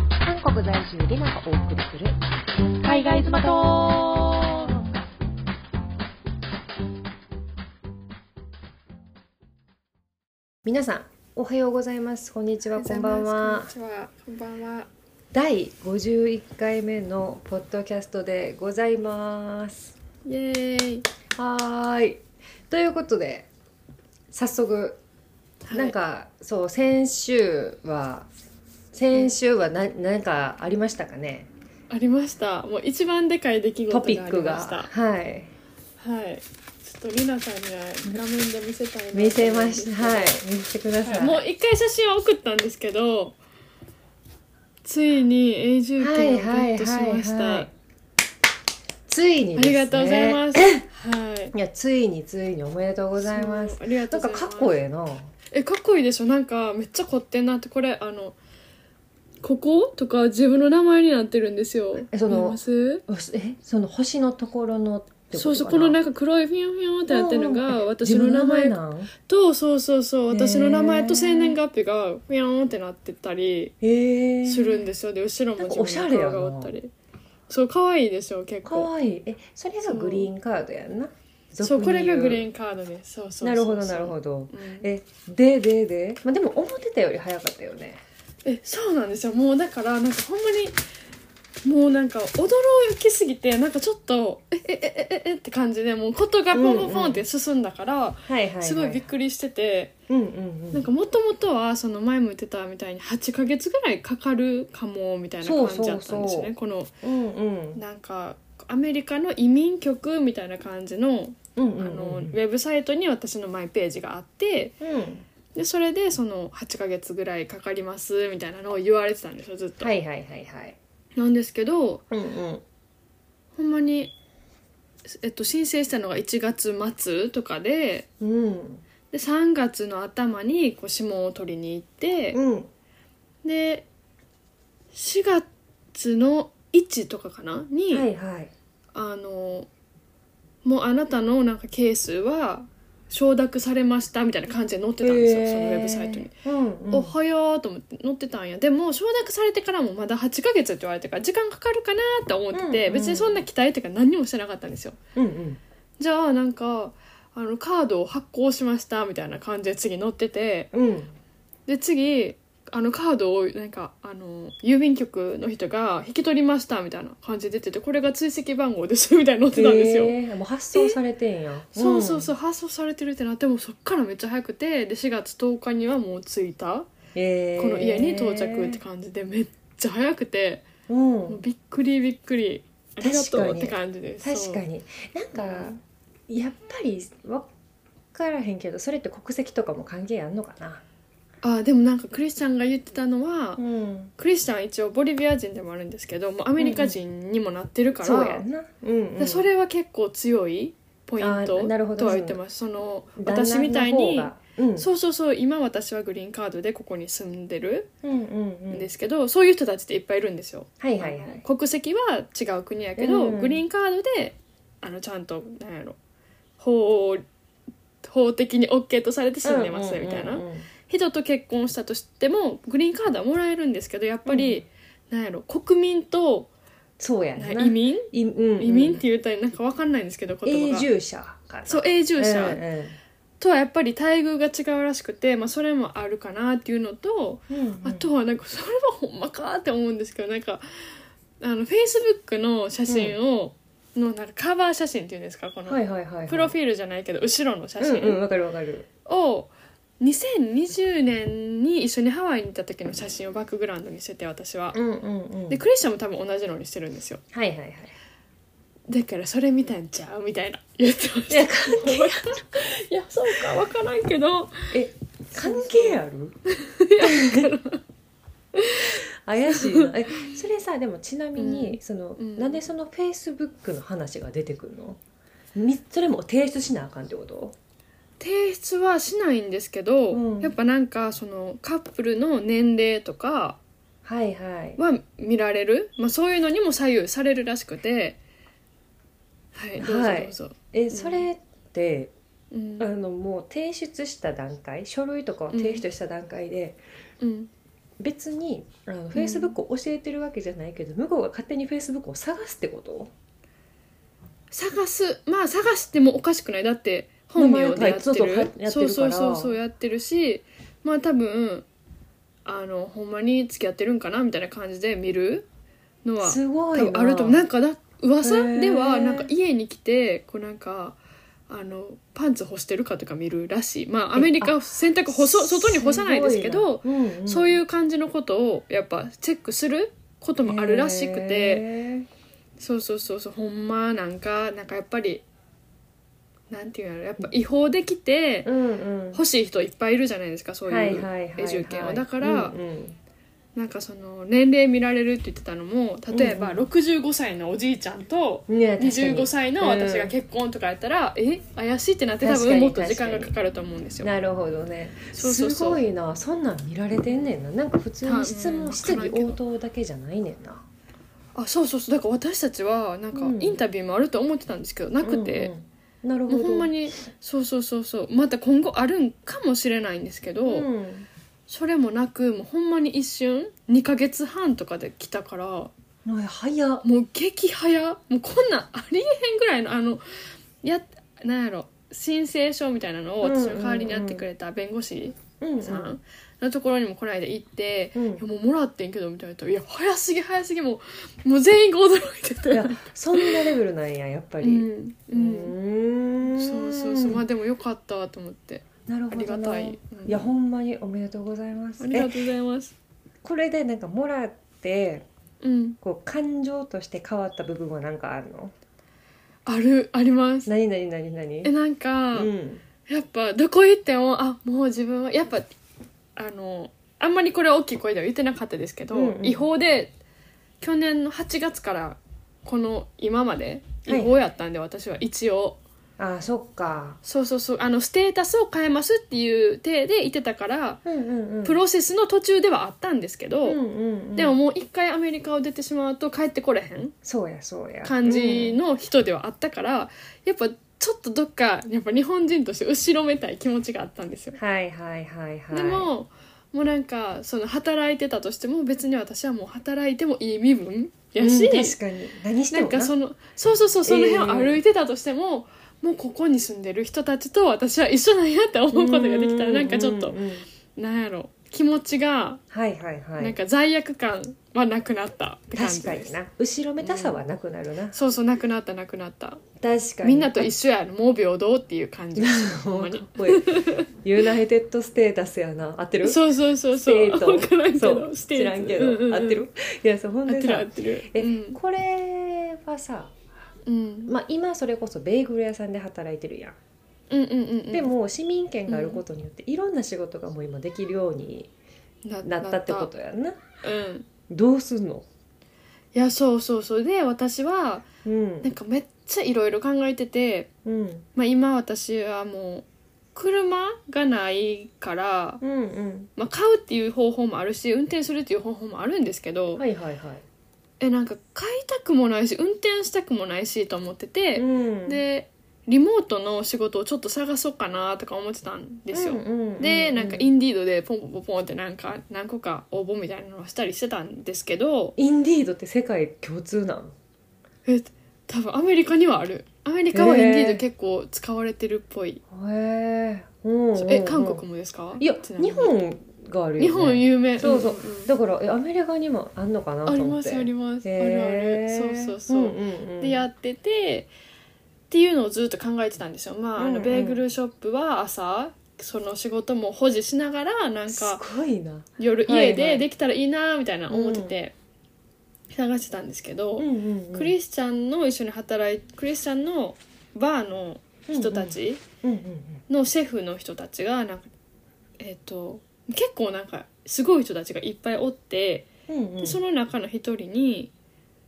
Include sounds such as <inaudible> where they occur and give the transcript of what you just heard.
韓国在住リナがお送りする海外妻と皆さんおはようございますこんにちはこんばんはこんにちは。こんばんは。第51回目のポッドキャストでございますイエーイ。はーいということで早速はいなんかそう先週は先週はな何かありましたかねありました。もう一番でかい出来事トがあピりックまがした。はいはい。ちょっとリナさんには画面で見せたいなと思うん見ですけせどましたはい見せてください、もう一回写真を送ったんですけど、ついに永住権をゲットしました。はいはいはいはいついにあですりねがとうございます。はい。いやついについにおめでとうございますそう。ありがとなうんごかざいます。かっこええなえかっこいいでしょなんかめっちゃ凝ってんなってこれあのこことか自分の名前になってるんですよえその見えますおしえその星のところのってことかなそうそうこのなんか黒いフィヨンフィヨンってなってるのが私自の分の名前名前なんとそうそうそうへー私の名前と生年月日がフィヨンってなってたりええするんですよで後ろも自分の顔がおったりそう可愛いでしょ結か構わいいえそれがグリーンカードやんなそうこれがグリーンンカードですそうそうそうなるほどなるどほどええでででまあでも思ってたより早かったよねえそうなんですよもうだからなんかほんまにもうなんか驚きすぎてなんかちょっとええええええって感じでもうことがポンポンポンって進んだから、はいはい、はい、すごいびっくりしてて、うんうんうなんんかもともとはその前も言ってたみたいに8ヶ月ぐらいかかるかもみたいな感じだったんですよねそうそうそうこのうんうんなんかアメリカの移民局みたいな感じのあうんうんのうウんェブサイトに私のマイページがあってうんでそれでその8ヶ月ぐらいかかりますみたいなのを言われてたんですよずっと。はいはいはいはいなんですけどうんうんほんまに、えっと、申請したのが1月末とかでうんで3月の頭にこう指紋を取りに行って、うんで4月の1とかかなに、はいはいあのもうあなたのなんかケースは承諾されましたみたいな感じで載ってたんですよ、そのウェブサイトに。うんうんおはようと思って載ってたんやでも承諾されてからもまだ8ヶ月って言われてから時間かかるかなって思ってて、うんうん別にそんな期待というか何にもしてなかったんですようんうんじゃあなんかあのカードを発行しましたみたいな感じで次載っててうんで次あのカードをなんかあの郵便局の人が引き取りましたみたいな感じで出ててこれが追跡番号ですみたいな載ってたんですよ、えーもう発送されてんやそうそうそうう発送されてるってなってもうそっからめっちゃ早くてで4月10日にはもう着いたん、えーこの家に到着って感じでめっちゃ早くてうもうんびっくりびっくりありがと確かうっにて感じです確かになんか、やっぱり分からへんけどそれって国籍とかも関係あんのかなそうあでもなんかクリスチャンが言ってたのはんクリスチャン一応ボリビア人でもあるんですけどもうアメリカ人にもなってるから、そうやんな、うんうでん、それは結構強いポインあトーなるほどとは言ってますその旦那の私みたい方にがうんそうそうそう今私はグリーンカードでここに住んでるうんうんうんんですすけど、そういう人たちっていっぱいいるんですよ。はいはいはいあの国籍は違う国やけど、うんグリーンカードであのちゃんとなんやろ法法的に OK とされて住んでますみたいな、うんうんうんうん人と結婚したとしてもグリーンカードはもらえるんですけどやっぱり、なんやろ国民とそうやんなな移民、いうんうん移民って言うたらなんか分かんないんですけど言葉永が。住者かなそう永住者、うんとはやっぱり待遇が違うらしくて、まあ、それもあるかなっていうのと、うんうんあとはなんかそれはほんまかって思うんですけどなんかあのフェイスブックの写真を、のなんかカバー写真っていうんですかこの、はいはいはいはいプロフィィールじゃないけど後ろの写うんうん真わかるわかるを2020年に一緒にハワイに行った時の写真をバックグラウンドにしてて私は。うんうんうんでクリスチャンも多分同じのにしてるんですよはいはいはいだからそれ見たんちゃうみたいな言ってましいたやいやそうか分からんけどえ関係ある <laughs> 怪しいな <laughs> えそれさでもちなみに、そのうんなんでそのフェイスブックの話が出てくるのみそれも提出しなあかんってこと提出はしないんですけど、うんやっぱなんかそのカップルの年齢とかはいはいは見られる、まあ、そういうのにも左右されるらしくてはいどうぞはいどうぞ、えそれって、うんあのもう提出した段階書類とかを提出した段階で、うん別にあのフェイスブックを教えてるわけじゃないけど、向こうが勝手にフェイスブックを探すってこと探すまあ探してもおかしくないだって本名でやって名前を書いてるそうそうそう書そいやってるからうそうそうやってるしまあ多分あのほんまに付き合ってるんかなみたいな感じで見るのはすご多いな分あると思うなんかだへ噂ーではなんか家に来てこうなんかあのパンツ干してるかとか見るらしいまあアメリカ洗濯干そ外に干さないですけどすごいなうんうんそういう感じのことをやっぱチェックすることもあるらしくてへそうそうそうそうほんまなんかなんかやっぱりなんていうのやっぱ違法できてーうんうん欲しい人いっぱいいるじゃないですかそうはいいうはいはい永住権ははいだからうんうんなんかその年齢見られるって言ってたのも例えばうん65歳のおじいちゃんとね確かに25歳の私が結婚とかやったら、え怪しいってなって多確か分にもっと時間がかかると思うんですよ。なるほどねそうそうすそうごいなそんなん見られてんねんななんか普通に質あう問ん質疑わからん応け答だけじゃないねんなあそうそうそうだから私たちはなんかうんインタビューもあると思ってたんですけどなくて、うんうんなるほもどうほんまにそうそうそうそうまた今後あるんかもしれないんですけど、うんそれもなくもうほんまに一瞬2ヶ月半とかで来たからもの早っう激早もうこんなんありえへんぐらいのあのやなんやろ申請書みたいなのを私の代わりにやってくれた弁護士うんさんのところにもこの間行ってうんいやもうもらってんけどみたいな言ったら「いや早すぎ早すぎもうもう全員が驚いてていやそんなレベルなんややっぱうりん、ううんーんそうそうそうまあでもよかったと思ってなるあほりどがなたい、いうんやほんまにおめでとうございますありがえとうございますこれでなんかもらってうんこう感情として変わった部分は何かあるのあるあります何何何何えなんか、うんやっぱどこ行ってもあもう自分はやっぱあのあんまりこれは大きい声では言ってなかったですけど、うんうん違法で去年の8月からこの今まではい違法やったんで、私は一応あーそっかそうそうそうあのステータスを変えますっていう体でいてたからうんうんうんプロセスの途中ではあったんですけど、うんうんうんでももう一回アメリカを出てしまうと帰ってこれへんそうやそうや感じの人ではあったから、やっぱちょっとどっかやっぱ日本人として後ろめたい気持ちがあったんですようん。はいはいはいはいでももうなんかその働いてたとしても別に私はもう働いてもいい身分やし、うん確かに何してなもんなかそのそうそうそうその辺をええ歩いてたとしても、もうここに住んでる人たちと私は一緒なんやって思うことができたらなんかちょっうとんうんうんなんやろ気持ちがはいはいはいなんか罪悪感はなくなったって感じ確かでにすな後ろめたさはなくなるな、そうそうなくなったなくなった確かにみんなと一緒やもう平等っていう感じです <laughs> ほんま緒かにっこいいユナイテッドステータスやな合ってるそうそうそうスそうテートわからんけそどうステー知らんけど、うんうんうん合ってるいやそうほん合っでてる合さってるえ、うんこれはさうんまあ今それこそベーグル屋さんで働いてるやん、うんうんうんうんでも市民権があることによっていろんな仕事がもう今できるようにななったってことやんなうんどうすんのいやそうそうそうで私はうんなんかめっちゃいろいろ考えてて、うんまあ、今私はもう車がないから、うんうんまあ、買うっていう方法もあるし運転するっていう方法もあるんですけど、はいはいはいえなんか買いたくもないし運転したくもないしと思ってて、うんでリモートの仕事をちょっと探そうかなとか思ってたんですよ。うんうんうんうんでなんかインディードでポンポンポンポンってなんか何個か応募みたいなのをしたりしてたんですけどインディードって世界共通なのえ多分アメリカにはあるアメリカはへイーンディード結構使われてるっぽいへえうんうんうんえ韓国もですかいやちなみ日に本があるよ、ね、日本有名そうそうんんだからえアメリカにもあんのかなとあり思まってすありますあるあへるそうーそうそう、んうんうんでやっててっていうのをずっと考えてたんですよまあ,、うんあうんのベーグルショップは朝その仕事も保持しながらなんすかごいな夜はい家はいでできたらいいなみたいな思ってて探してたんですけど、んうんクリスチャンの一緒に働いクリスチャンのバーの人たち、うんうんうんのシェフの人たちがなんかえっ、と結構なんかすごい人たちがいっぱいおって、うんうんその中の一人に